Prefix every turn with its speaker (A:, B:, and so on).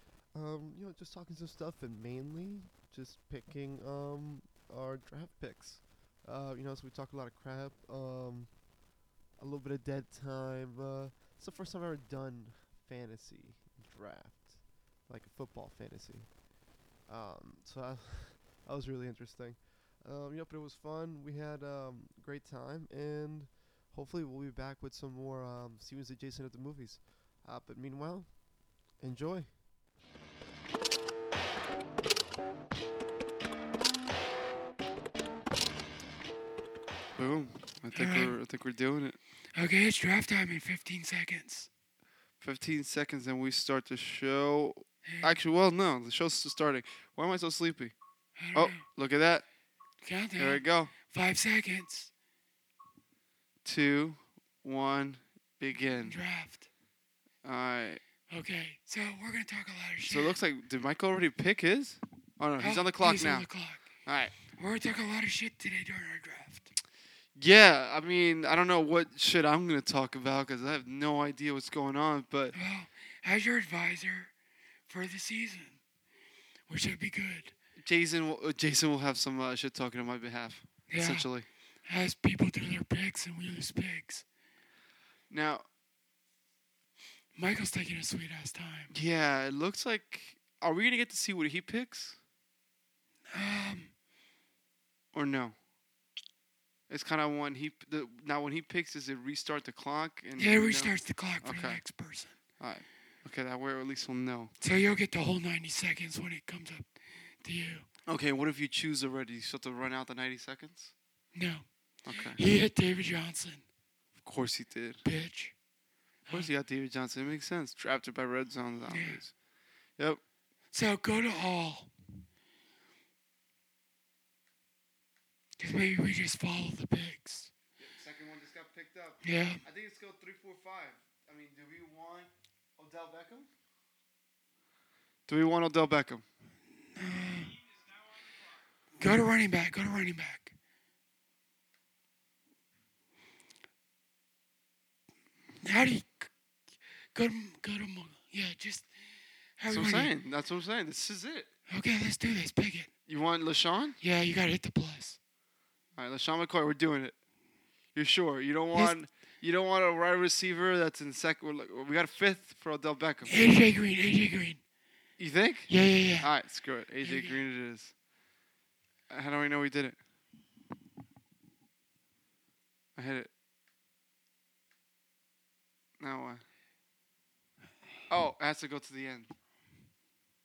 A: Um, you know, just talking some stuff, and mainly just picking um, our draft picks. Uh, you know, so we talk a lot of crap, um, a little bit of dead time. Uh, it's the first time I've ever done fantasy draft, like a football fantasy. Um, so I, that was really interesting. Um, you know, but it was fun. We had um, a great time, and hopefully we'll be back with some more um, seasons of Jason at the movies. Uh, but meanwhile, enjoy.
B: Boom. I think
C: Alright.
B: we're I think we're doing it.
C: Okay, it's draft time in 15 seconds.
B: Fifteen seconds and we start the show. Actually, well no, the show's still starting. Why am I so sleepy?
C: I
B: Oh,
C: don't know.
B: look at that. There we
C: countdown.
B: go.
C: Five seconds.
B: Two, one, begin.
C: Draft.
B: Alright.
C: Okay, so we're gonna talk a lot of shit.
B: So it looks like did Michael already pick his? Oh no, he's
C: Oh,
B: on the clock
C: he's
B: now.
C: on the clock.
B: Alright.
C: We're gonna talk a lot of shit today during our draft.
B: Yeah, I mean, I don't know what shit I'm gonna talk about because I have no idea what's going on, but
C: Well, as your advisor for the season, which would be good.
B: Jason, will, uh, Jason will have some uh, shit talking on my behalf,
C: Yeah.
B: essentially.
C: As people do their picks and we lose picks.
B: Now,
C: Michael's taking a sweet ass time.
B: yeah, it looks like are we gonna get to see what he picks?
C: Um,
B: or no? It's kind of when he p- the, now when he picks, does it restart the clock? And
C: yeah, it
B: we know-
C: restarts the clock for the
B: Okay.
C: next person.
B: Okay, that way at least we'll know.
C: So you'll get the whole 90 seconds when it comes up to you.
B: Okay, what if you choose already? You still have to run out the ninety seconds.
C: No.
B: Okay,
C: He hit David Johnson,
B: of course he did.
C: bitch.
B: Of course he got David Johnson. It makes sense. Drafted by Red Zone Zombies.
C: So go to all. Because maybe we just follow the picks.
B: Second one just got picked up.
C: Yeah.
B: I think it's go three, four, five. I mean, do we want Odell Beckham? Do we want Odell Beckham?
C: Go to running back. Go to running back. How do you go to go to Mo- yeah? Just how
B: That's
C: do
B: what I'm
C: you want it?
B: saying. That's what I'm saying. This is it.
C: Okay, let's do this. Pick it.
B: You want LaShawn?
C: Yeah, you gotta hit the plus.
B: All right, LaShawn McCoy, we're doing it. You're sure you don't
C: He's-
B: want you don't want a wide receiver that's in second. We got a fifth for Odell Beckham.
C: AJ Green. AJ Green.
B: You think?
C: Yeah, yeah, yeah.
B: All right, screw it. AJ Green it is. Uh, How do we know we did it? I hit it. Now what? Oh, it has to go to the end.